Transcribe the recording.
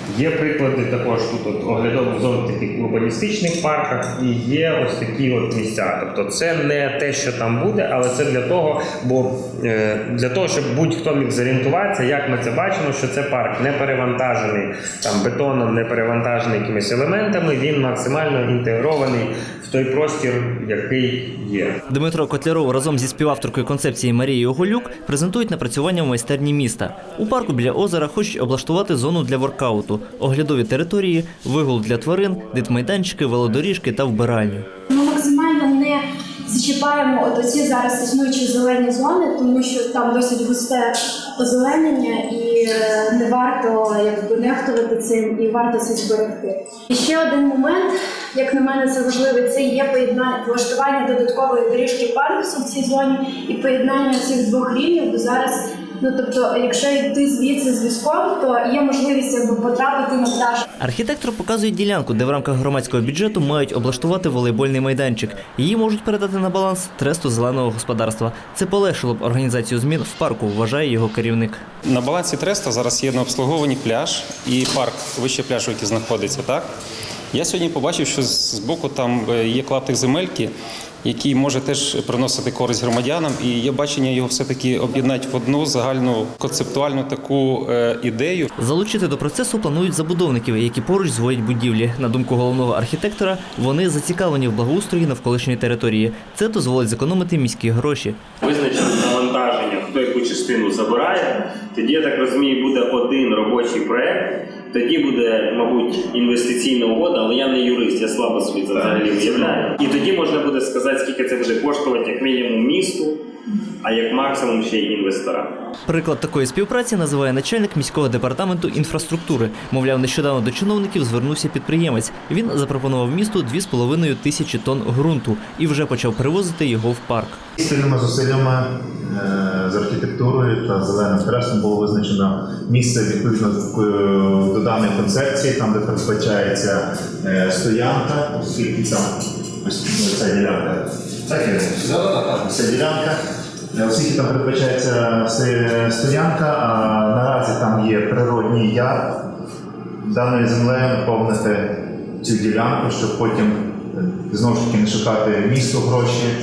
Є приклади також тут оглядових зон таких урбаністичних парках і є ось такі от місця. Тобто це не те, що там буде, але це для того, бо е, для того, щоб будь-хто міг зорієнтуватися, як ми це бачимо, що це парк не перевантажений там бетоном, не перевантажений якимись елементами. Він максимально інтегрований в той простір, який є. Дмитро Котляров разом зі співавторкою концепції Марією Голюк презентують напрацювання в майстерні міста. У парку біля озера хочуть облаштувати зону для воркауту, оглядові території, вигул для тварин, дитмайданчики, велодоріжки та вбиральню. Зачіпаємо от оці зараз існуючі зелені зони, тому що там досить густе озеленення і е, не варто якби нехтувати цим і варто це зберегти. І ще один момент, як на мене, це важливий, це є поєднання влаштування додаткової доріжки паркусу в цій зоні і поєднання цих двох рівнів, бо зараз. Ну тобто, якщо йти звідси з візком, то є можливість якби потрапити на пляж. Архітектор показує ділянку, де в рамках громадського бюджету мають облаштувати волейбольний майданчик. Її можуть передати на баланс тресту зеленого господарства. Це полегшило б організацію змін в парку, вважає його керівник. На балансі треста зараз є на обслуговуванні пляж і парк вище пляжу, який знаходиться. Так я сьогодні побачив, що з боку там е, є клаптик земельки, який може теж приносити користь громадянам, і є бачення його все-таки об'єднати в одну загальну концептуальну таку е, ідею. Залучити до процесу планують забудовників, які поруч зводять будівлі. На думку головного архітектора, вони зацікавлені в благоустрої навколишньої території. Це дозволить зекономити міські гроші. Визначено хто яку частину забирає. Тоді, я так розумію, буде один робочий проєкт, Тоді буде, мабуть, інвестиційна угода, але я не юрист, я слабо собі це взагалі уявляю. І тоді можна буде сказати, скільки це буде коштувати як мінімум місту, а як максимум ще й інвесторам. Приклад такої співпраці називає начальник міського департаменту інфраструктури. Мовляв, нещодавно до чиновників звернувся підприємець. Він запропонував місту 2,5 тисячі тонн ґрунту і вже почав перевозити його в парк. Спільними зусиллями е, з архітектурою та зеленим хрестом було визначено місце відповідно до- до даної концепції, там де передбачається е, стоянка, оскільки там ось ось ця ділянка. Так, Ця ділянка. Е, Оскільки там передбачається стоянка, а наразі там є природній яр, даною землею наповнити цю ділянку, щоб потім е, знову ж таки не шукати місто гроші.